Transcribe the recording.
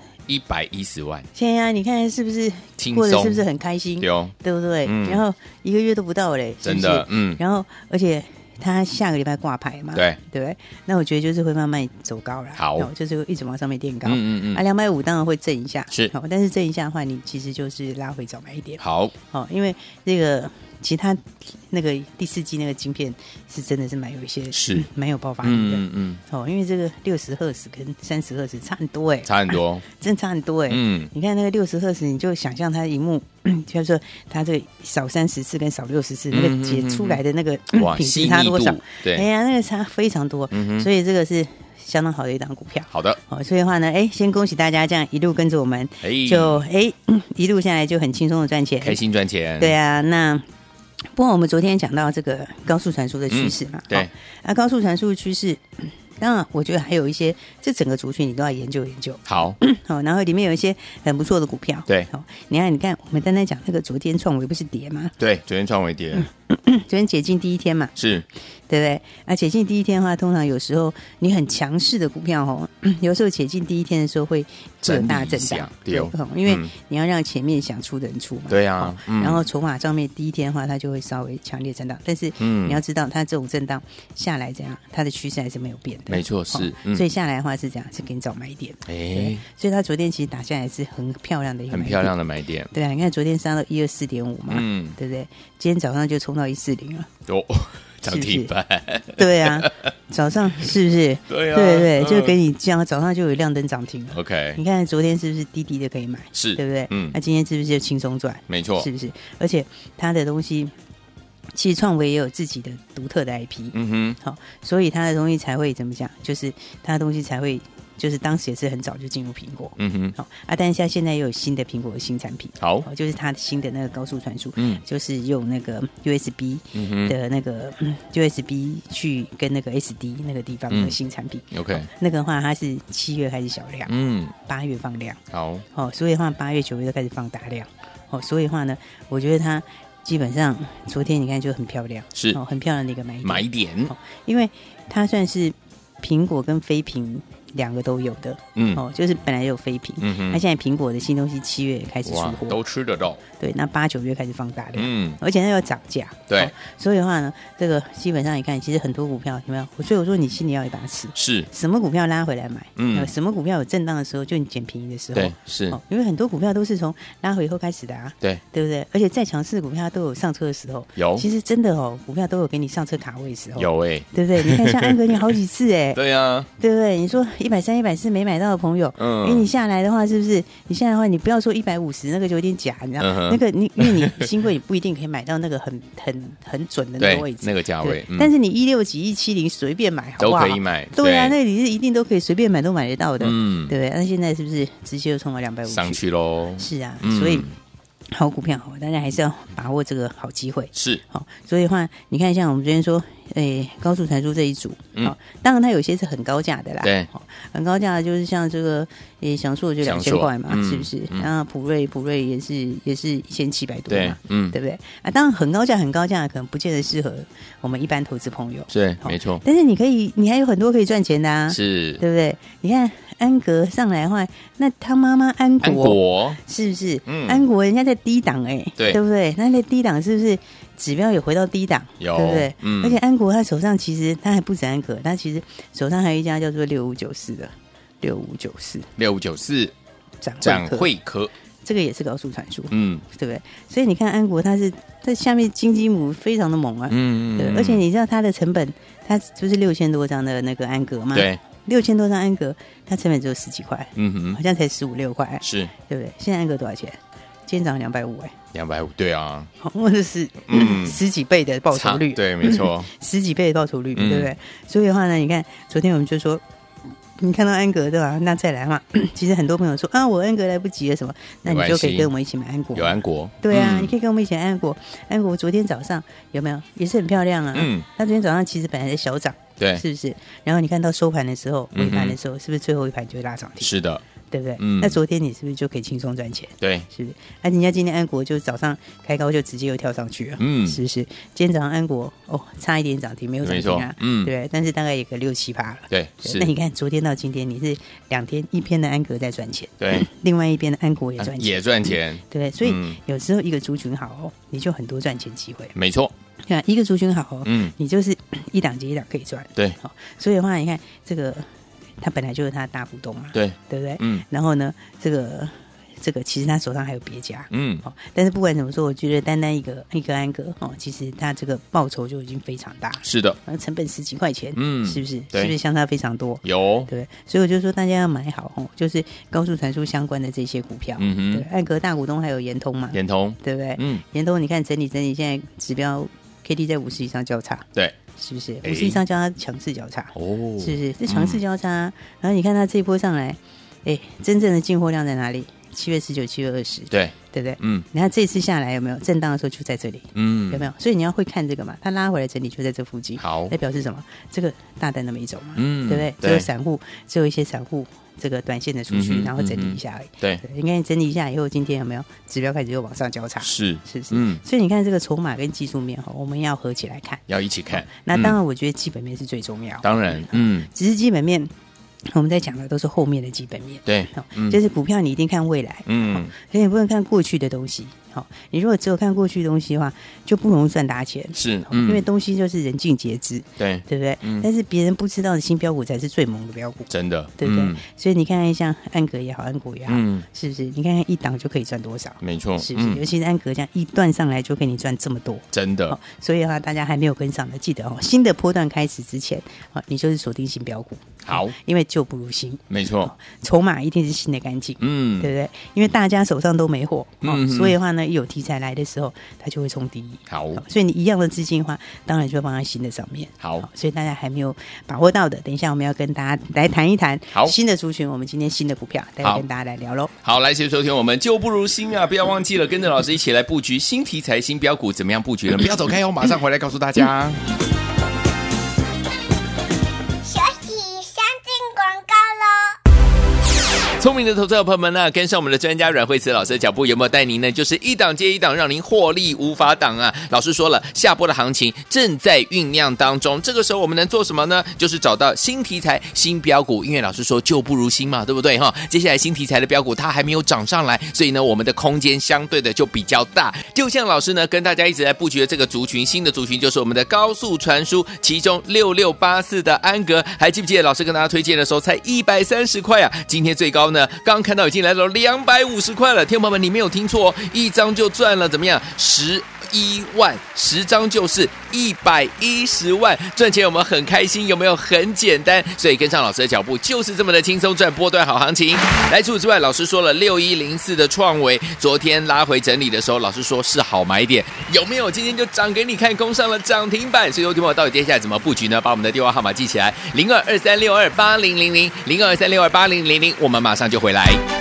一百一十万，嘿呀、你看是不是轻过得松是不是很开心？对哦对不对？嗯然后一个月都不到嘞，是不真的是，呃嗯，然后而且它下个礼拜挂牌嘛，对对不对？那我觉得就是会慢慢走高了，好哦就是会一直往上面垫高。嗯嗯啊，嗯，两百五当然会震一下，是哦，但是震一下的话，你其实就是拉回早买一点，好，哦，因为这个其他那个第四季那个晶片是真的是蛮有一些是嗯蛮有爆发力的。嗯嗯，哦，因为这个六十赫兹跟三十赫兹差很多哎，差很多，真差很多哎。嗯，你看那个六十赫兹，你就想象它的荧幕， 就是说它这个少三十次跟少六十次，那嗯嗯个解出来的那个嗯哇， 品细质差腻多少度？，哎对，呀，那个差非常多嗯哼，所以这个是相当好的一档股票。好的，哦，所以的话呢，哎，先恭喜大家这样一路跟着我们，哎，就哎 一路下来就很轻松的赚钱，开心赚嗯钱，对啊，那不过我们昨天讲到这个高速传输的趋势嘛，嗯对哦，那、高速传输的趋势， 嗯当然我觉得还有一些这整个族群你都要研究研究，好，好、嗯然后里面有一些很不错的股票，对好、你看你看我们单单讲那个昨天创维不是跌吗？对，昨天创维跌嗯昨天解禁第一天嘛，是对不对？啊，解禁第一天的话，通常有时候你很强势的股票哦， 有时候解禁第一天的时候会会有整大理一震下荡，对哦哦因为嗯你要让前面想出的人出嘛，对啊哦嗯然后筹码上面第一天的话，它就会稍微强烈震荡，但是嗯你要知道，它这种震荡下来怎样，它的趋势还是没有变的，没错哦是嗯所以下来的话是这样，是给你找买点，哎，所以它昨天其实打下来是很漂亮的一个，很漂亮。的买点，对啊，你看昨天杀到一二四点五嘛，嗯，对不对？今天早上就冲到一四零了。有嗯哦 涨停板，对 啊，早上是不是？对啊对对，嗯就给你这样，早上就有亮灯涨停了。 OK，你看昨天是不是滴滴的可以买，是对不对？嗯那今天是不是就轻松赚？没错是，不是？而且它的东西，其实创维也有自己的独特的 IP，嗯好、所以它的东西才会怎么讲？就是它的东西才会，就是当时也是很早就进入苹果哼，，嗯哼，好、啊，但是现在现在又有新的苹果的新产品，好，哦，就是它的新的那个高速传输，嗯就是用那个 USB 嗯哼的那个、嗯 USB 去跟那个 SD 那个地方嗯的新产品。 ，OK，那个的话，它是七月开始小量，嗯，八、月放量，好，哦，所以的话八月、九月都开始放大量，哦，所以的话呢，我觉得它基本上昨天你看就很漂亮，是哦，很漂亮的一个买点，买点，因为它算是苹果跟非屏两个都有的，嗯哦，就是本来有非屏，嗯哼那现在苹果的新东西七月开始出哇，货，都吃得到，对，那八九月开始放大量，嗯，而且它要涨价，对哦所以的话呢，这个基本上你看，其实很多股票有没有？所以我说你心里要有一把尺，是，什么股票拉回来买，嗯呃什么股票有震荡的时候，就你捡便宜的时候，对，是，哦，因为很多股票都是从拉回以后开始的啊，对，对不对？而且再强势的股票它都有上车的时候，有其实真的哦，股票都有给你上车卡位的时候，，有哎，对不对？你看像安格，你好几 次哎，对啊，哦对不对？你说一百三、一百四没买到的朋友，嗯嗯，因为你下来的话，是不是？你下来的话，你不要说一百五十，那个就有点假，你知道？嗯哼那个你因为你新贵，你不一定可以买到那个很很很准的那个位对，置，那个价位对，嗯但是你一六几、一七零随便买，好都不好？可以。买，对啊，那你是一定都可以随便买，都买得到的，嗯，对不对？啊那现在是不是直接就冲到两百五上？去喽，是啊，嗯所以好股票，大家还是要把握这个好机会。是，好、所以的话，你看像我们昨天说，诶、高速传输这一组，嗯好当然它有些是很高价的啦，对好很高价的就是像这个，诶、翔硕就两翔千硕块嘛，嗯是不是？嗯那普瑞普瑞也是也是一千七百多对嘛，，嗯，对不对？啊，当然很高价很高价的，可能不见得适合我们一般投资朋友，对，好没错，但是你可以，你还有很多可以赚钱的啊，是对不对？你看安格上来的话，那他妈妈安安国，是不是？嗯安国人家在低档哎、对对不对？那在低档是不是指标有回到低档？有对不对？嗯而且安国他手上其实他还不止安格，他其实手上还有一家叫做六五九四的六五九四六五九四展展科会科，这个也是高速传输，嗯对不对？所以你看安国他是在下面金鸡母非常的猛啊，嗯，对，嗯而且你知道它的成本，它不是六千多张的那个安格吗？，对，六千多张安格，它成本只有十几块，嗯好哼，像才十五六块，是对不对？现在安格多少钱？今天涨两百五哎。两百五，对啊， 或者是嗯 十几倍的报酬差率，对，没错，十几倍的报酬率，嗯对不对？所以的话呢，你看昨天我们就说，你看到安格对吧？那再来嘛。 其实很多朋友说啊，我安格来不及了什么，那你没关就系可以跟我们一起买安国。有安国，对啊，嗯你可以跟我们一起买安国。安国昨天早上有没有也是很漂亮啊？嗯，它昨天早上其实本来在小涨，对，是不是？然后你看到收盘的时候，嗯哼尾盘的时候，是不是最后一盘就会拉涨停？是的，对不对？嗯那昨天你是不是就可以轻松赚钱？对，是不是？那、人家今天安国就早上开高就直接又跳上去了，嗯是不是？今天早上安国哦，差一点涨停，没有涨没停错啊，，嗯，对，但是大概有个六七趴了。对，对是那，你看昨天到今天，你是两天，一边的安格在赚钱，对，另外一边的安国也啊赚钱，也赚钱，对不对？所以嗯有时候一个族群好哦，你就很多赚钱机会，没错，对吧？一个族群好哦，嗯，你就是一档接一档可以赚，对好、所以的话，你看这个，他本来就是他的大股东嘛，对，对不对？嗯，然后呢，这个这个其实他手上还有别家。嗯，哦，但是不管怎么说，我觉得单单一个一个安格哦，其实它这个报酬就已经非常大，是的，呃，成本十几块钱，嗯是不哦是？对是不是相差非常多？有，对，所以我就说大家要买好哦，就是高速传输相关的这些股票，嗯对，哎哼，安格大股东还有联通嘛，点头，对不对？嗯，联通你看整理整理，现在指标 K D 在五十以上交叉，对，是不是？哎五十以上交叉强势交叉，哦，嗯是不是？这强势交叉，啊然后你看它这一波上来，哎，真正的进货量在哪里？七月十九、七月二十，对，对不对？嗯你看这次下来有没有震荡的时候就在这里，有嗯，没有？所以你要会看这个嘛，它拉回来整理就在这附近，好那，表示什么？这个大单的没走嘛，嗯对不对？只有对散户，只有一些散户这个短线的出嗯去，哼然后整理一下而已。对，对，应该整理一下以后，今天有没有指标开始又往上交叉？是，啊是不是？嗯，所以你看这个筹码跟技术面哈，我们要合起来看。要一起看，哦那当嗯，然，我觉得基本面是最重要。当然，嗯，只是基本面，我们在讲的都是后面的基本面。对哦，嗯就是哦股票你一定看未来，嗯，所以你不能看过去的东西。好、你如果只有看过去的东西的话，就不容易赚大钱。是，哦因为嗯，东西就是人尽皆知，对，对不对？嗯但是别人不知道的新标股才是最猛的标股，真的，对不对？嗯所以你看看像安格也好，安股也好，嗯，是不是？你看看一档就可以赚多少，没错，是不是？嗯尤，其是安格这样一段上来就给你赚这么多。真的哦，所以的话，大家还没有跟上的，记得哦，新的波段开始之前，哦，你就是锁定新标股，好，因为旧不如新，没错，筹码一定是新的干净，嗯哦对，不对？因为大家手上都没货，哦嗯嗯嗯所以的话呢，一有题材来的时候，它就会冲第一。好，哦所以你一样的资金的话，当然就放在新的上面。哦好，所以大家还没有把握到的，等一下我们要跟大家来谈一谈好新的族群，我们今天新的股票，待好会跟大家来聊喽。好，来，谢谢收听我们旧不如新啊！不要忘记了，跟着老师一起来布局新题材、新标股，怎么样布局呢？不要走开哦，马上回来告诉大家。学习先进广告喽。 聪明的投资者朋友们呢、跟上我们的专家阮慧慈老师的脚步，有没有带您呢？就是一档接一档，让您获利无法挡啊！老师说了，下波的行情正在酝酿当中，这个时候我们能做什么呢？就是找到新题材、新标股，因为老师说旧不如新嘛，对不对哈？接下来新题材的标股它还没有涨上来，所以呢，我们的空间相对的就比较大。就像老师呢跟大家一直在布局的这个族群，新的族群就是我们的高速传输，其中六六八四的安格，还记不记得老师跟大家推荐的时候才一百三十块啊？今天最高呢，刚刚看到已经来到两百五十块了。天宝们，你没有听错、哦，一张就赚了怎么样？十。一万十张就是一百一十万，赚钱我们很开心，有没有很简单？所以跟上老师的脚步，就是这么的轻松赚波段好行情。来，除此之外，老师说了，六一零四的创维昨天拉回整理的时候，老师说是好买点，有没有？今天就涨给你看，攻上了涨停板。所以，有听我到底接下来怎么布局呢？把我们的电话号码记起来，零二二三六二八零零零，零二三六二八零零零，我们马上就回来。